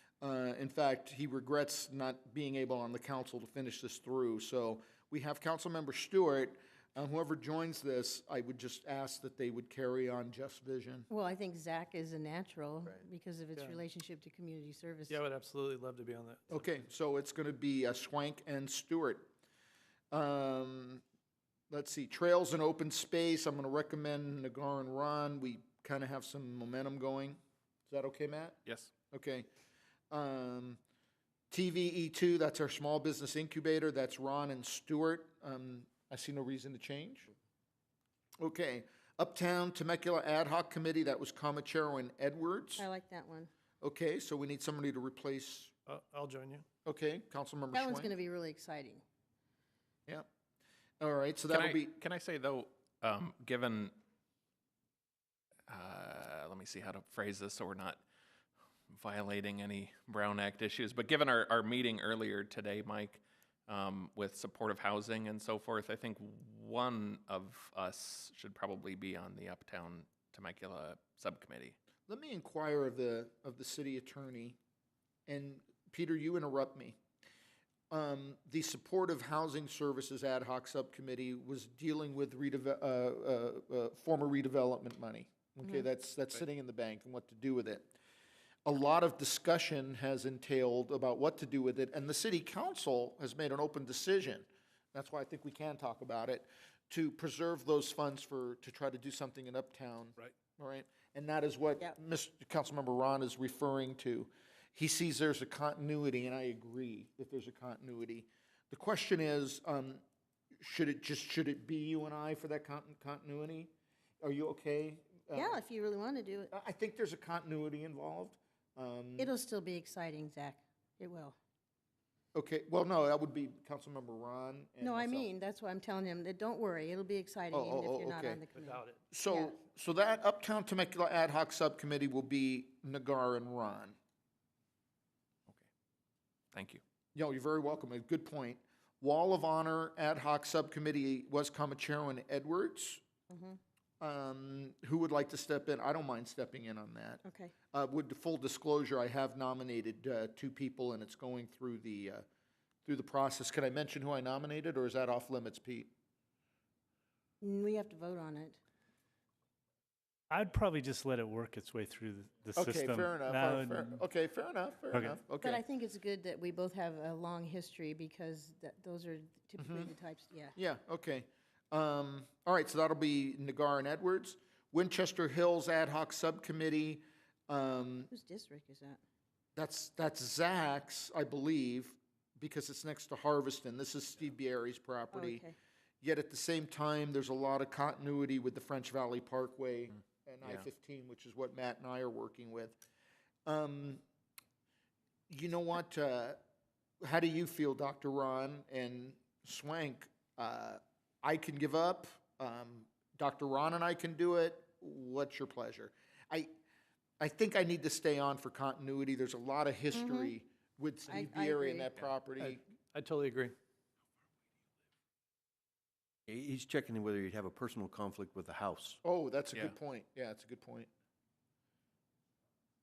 Uh, in fact, he regrets not being able on the council to finish this through. So we have Councilmember Stewart. Uh, Whoever joins this, I would just ask that they would carry on Jeff's vision. Well, I think Zach is a natural because of its relationship to community service. Yeah, I would absolutely love to be on that. Okay, so it's going to be uh, Schwank and Stewart. Um, Let's see, Trails and Open Space, I'm going to recommend Nagar and Ron. We kind of have some momentum going. Is that okay, Matt? Yes. Okay. Um, TVE2, that's our small business incubator. That's Ron and Stewart. Um, I see no reason to change. Okay. Uptown Temecula Ad Hoc Committee, that was Comachero and Edwards. I like that one. Okay, so we need somebody to replace, I'll, I'll join you. okay, Councilmember That one's going to Schwank. be really exciting. Yeah. All right, so Can that'll I- be, Can I say though, um, given, uh, let me see how to phrase this so we're not violating any Brown Act issues, but given our, our meeting earlier today, Mike, um, with supportive housing and so forth, I think one of us should probably be on the Uptown Temecula Subcommittee. let me inquire of the, of the city attorney, and Peter, you interrupt me. Um, the Supportive Housing Services Ad Hoc Subcommittee was dealing with redeve- uh, uh, uh, former redevelopment money. Okay, that's, that's sitting in the bank and what to do with it. A lot of discussion has entailed about what to do with it, and the city council has made an open decision. That's why I think we can talk about it, to preserve those funds for, to try to do something in Uptown. Right. All right, and that is what Yep. Mr. Councilmember Ron is referring to. He sees there's a continuity, and I agree that there's a continuity. The question is, um, should it just, should it be you and I for that con- continuity? Are you okay? Uh, Yeah, if you really want to do it. I- I think there's a continuity involved. Um, It'll still be exciting, Zach. It will. Okay, well, no, that would be Councilmember Ron and No, I myself. mean, that's why I'm telling him that don't worry, it'll be exciting Oh, even oh, if oh, you're not okay. on the committee. Without it. So, Yeah. so that Uptown Temecula Ad Hoc Subcommittee will be Nagar and Ron. Thank you. No, you're very welcome. A good point. Wall of Honor Ad Hoc Subcommittee was Comachero and Edwards. Mm-hmm. Um, Who would like to step in? I don't mind stepping in on that. Okay. Uh, With the full disclosure, I have nominated uh, two people, and it's going through the, uh, through the process. Can I mention who I nominated, or is that off limits, Pete? Mm, We have to vote on it. I'd probably just let it work its way through the, the Okay, system. fair enough. That Uh, fair- would- Okay, fair enough, fair Okay. enough. But I Okay. think it's good that we both have a long history because that, those are typically the types, yeah. Yeah, okay. Um, All right, so that'll be Nagar and Edwards. Winchester Hills Ad Hoc Subcommittee, um, Whose district is that? That's, that's Zach's, I believe, because it's next to Harveston. This is Steve Bieri's property. Oh, okay. Yet at the same time, there's a lot of continuity with the French Valley Parkway and I-15, which is what Matt and I are working with. Um, You know what, uh, how do you feel, Dr. Ron and Swank? Uh, I can give up, um, Dr. Ron and I can do it, what's your pleasure? I, I think I need to stay on for continuity. There's a lot of history with Mm-hmm. I- Steve I Bieri agree. and that property. I totally agree. He- He's checking whether you'd have a personal conflict with the house. Oh, that's a Yeah. good point. Yeah, that's a good point.